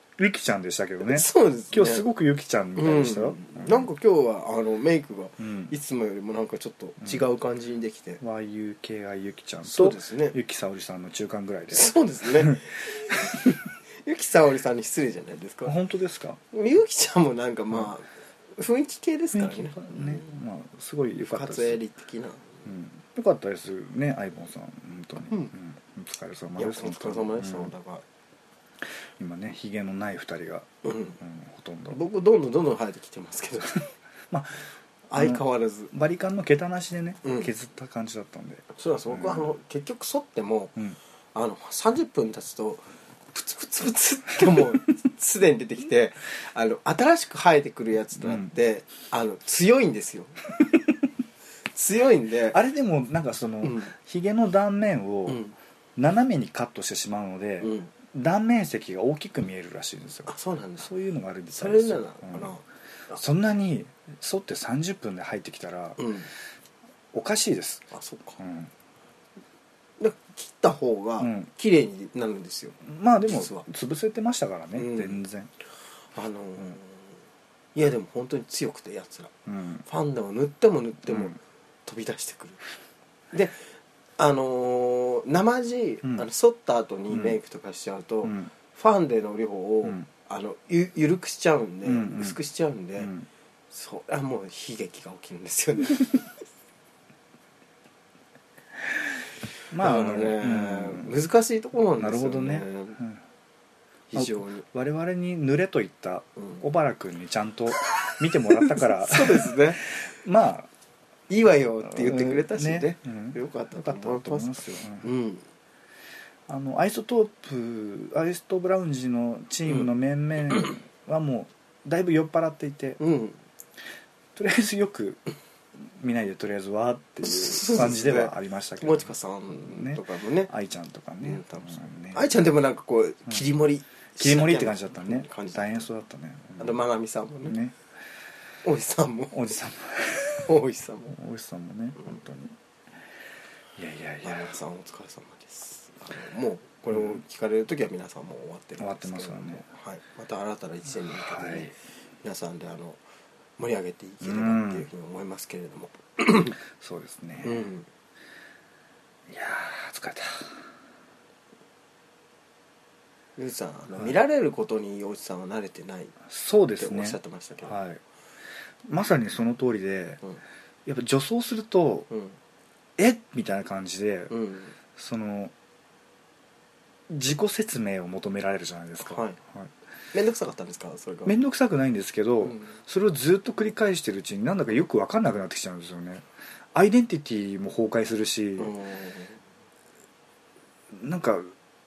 ゆきちゃんでしたけどねそうですね今日すごくくゆきちゃんみうたいでしたよん、、なんか今日はあのメイクがうんいつもよりもなんかちょっと違う感じにできて、 YUKI ゆきちゃんそうとですねゆきさおりさんの中間ぐらいでそうです ねゆきさおりさんに失礼じゃないですか本当ですかゆきちゃんもなんかまあ、雰囲気系ですからねねまあすごい良かったカでツすエよリ的な良かったですねアイボンさん本当にうんうんお疲れ様いやおです疲れ様でした本お当に互いうん今ねひげのない二人がうんうんほとんど僕どんどんどんどん生えてきてます けどまあ相変わらずバリカンの毛たなしでねうん削った感じだったんでそうなんです僕はあの結局剃ってもうんあの30分経つとプツプツプツっても うすでに出てきてあの新しく生えてくるやつとなって、あの強いんですよ強いんであれでもなんかそのうんひげの断面をうん斜めにカットしてしまうのでうん断面積が大きく見えるらしいんですよあそうなんだそういうのがあるみたそいでれすなよのかなうんそんなに剃って30分で入ってきたらうん、おかしいです、あそっかうんだから切った方がうん綺麗になるんですよ、まあでも実は潰せてましたからね、うん全然、あのーいやでも本当に強くてやつらうんファンデを塗っても塗ってもうん飛び出してくる、であのー、生地、うんあの剃った後にうんメイクとかしちゃうと、うんファンデの量を、うんあのゆ緩くしちゃうんで、うんうん薄くしちゃうんで、うんそりゃもう悲劇が起きるんで すよねまあだからね、うん難しいところななんるですほよどねね、うん非常に我々に濡れと言ったうん小原君にちゃんと見てもらったから そうです ねまあいいわよって言ってくれたしね,、うんよかったよかったとと思思いいまますすよ、うんうんあのアイソトープアイストープラウンジのチームの面々はもうだいぶ酔っ払っていて、うんとりあえずよく見ないでとりあえずわーっていう感じではありましたけど友近さんとかもね愛ちゃんとかうねん多分うんね愛ちゃんでもなんかこう切り盛り切り盛りって感じだったね感じ大変そうだったねあと愛美さんもねね大石さんもおじさん大石さんももおじさんもね本当にいやいやい愛や美さんお疲れ様ですあのもうこれを聞かれる時は皆さんもう終わってるんですけど終わってまもすよねはい、また新たな一年に向けてはね、い皆さんであの盛り上げていければっていうふうに思いますけれどもそうですねうん、いやー疲れたゆうじさんあの、はい見られることに陽一さんは慣れてないっそうでてすおっねしゃってましたけど、はいまさにその通りでうんやっぱ女装するとうんえっみたいな感じでうんその自己説明を求められるじゃないですかはい面倒くさかったんですかそれが面倒くさくないんですけど、うんそれをずっと繰り返してるうちになんだかよく分かんなくなってきちゃうんですよねアイデンティティも崩壊するし、なんか